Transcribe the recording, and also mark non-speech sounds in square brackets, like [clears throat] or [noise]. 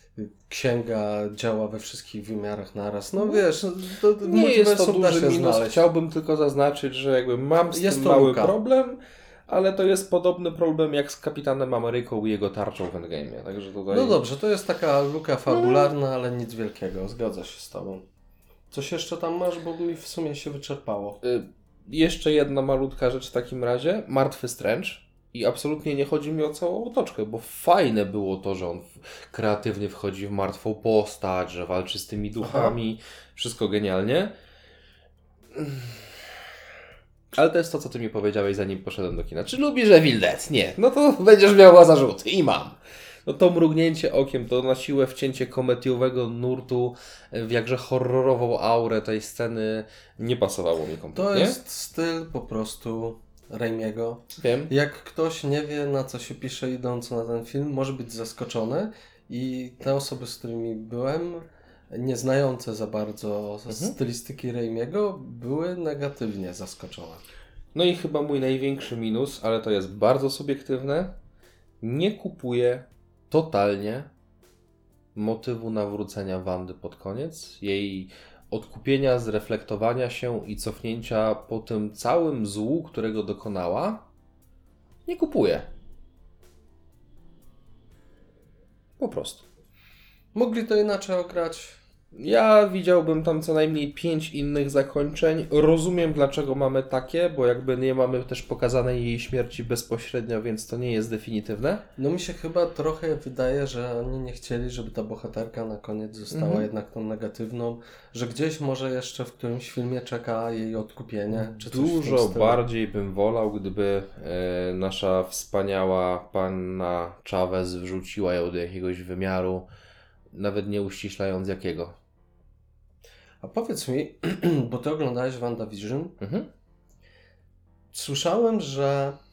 księga działa we wszystkich wymiarach naraz. No wiesz, to, to Nie jest to duży minus. znaleźć. Chciałbym tylko zaznaczyć, że jakby mam z Jest tym mały luka. problem, ale to jest podobny problem jak z Kapitanem Ameryką i jego tarczą w Endgame'ie. Także tutaj... No dobrze, to jest taka luka fabularna, ale nic wielkiego. Zgadza się z tobą. Coś jeszcze tam masz, bo mi w sumie się wyczerpało. Y, jeszcze jedna malutka rzecz w takim razie. Martwy Strange. I absolutnie nie chodzi mi o całą otoczkę, bo fajne było to, że on kreatywnie wchodzi w martwą postać, że walczy z tymi duchami. Wszystko genialnie. Ale to jest to, co ty mi powiedziałeś, zanim poszedłem do kina. Czy lubisz Evil Dead? Nie. No to będziesz miała zarzuty. I mam. No to mrugnięcie okiem, to na siłę wcięcie komediowego nurtu w jakże horrorową aurę tej sceny nie pasowało mi kompletnie. To jest styl po prostu Raimiego. Wiem. Jak ktoś nie wie, na co się pisze idąc na ten film, może być zaskoczony i te osoby, z którymi byłem, nie znające za bardzo Mhm. stylistyki Raimiego, były negatywnie zaskoczone. No i chyba mój największy minus, ale to jest bardzo subiektywne. Nie kupuję totalnie motywu nawrócenia Wandy pod koniec, jej odkupienia, zreflektowania się i cofnięcia po tym całym złu, którego dokonała. Nie kupuję. Po prostu. Mogli to inaczej ograć. Ja widziałbym tam co najmniej pięć innych zakończeń. Rozumiem, dlaczego mamy takie, bo jakby nie mamy też pokazanej jej śmierci bezpośrednio, więc to nie jest definitywne. No mi się chyba trochę wydaje, że oni nie chcieli, żeby ta bohaterka na koniec została Mhm. jednak tą negatywną, że gdzieś może jeszcze w którymś filmie czeka jej odkupienie. Dużo bardziej bym wolał, gdyby e, nasza wspaniała panna Chavez wrzuciła ją do jakiegoś wymiaru, nawet nie uściślając jakiego. A powiedz mi, [clears throat] bo ty oglądałeś WandaVision, Mhm. słyszałem, że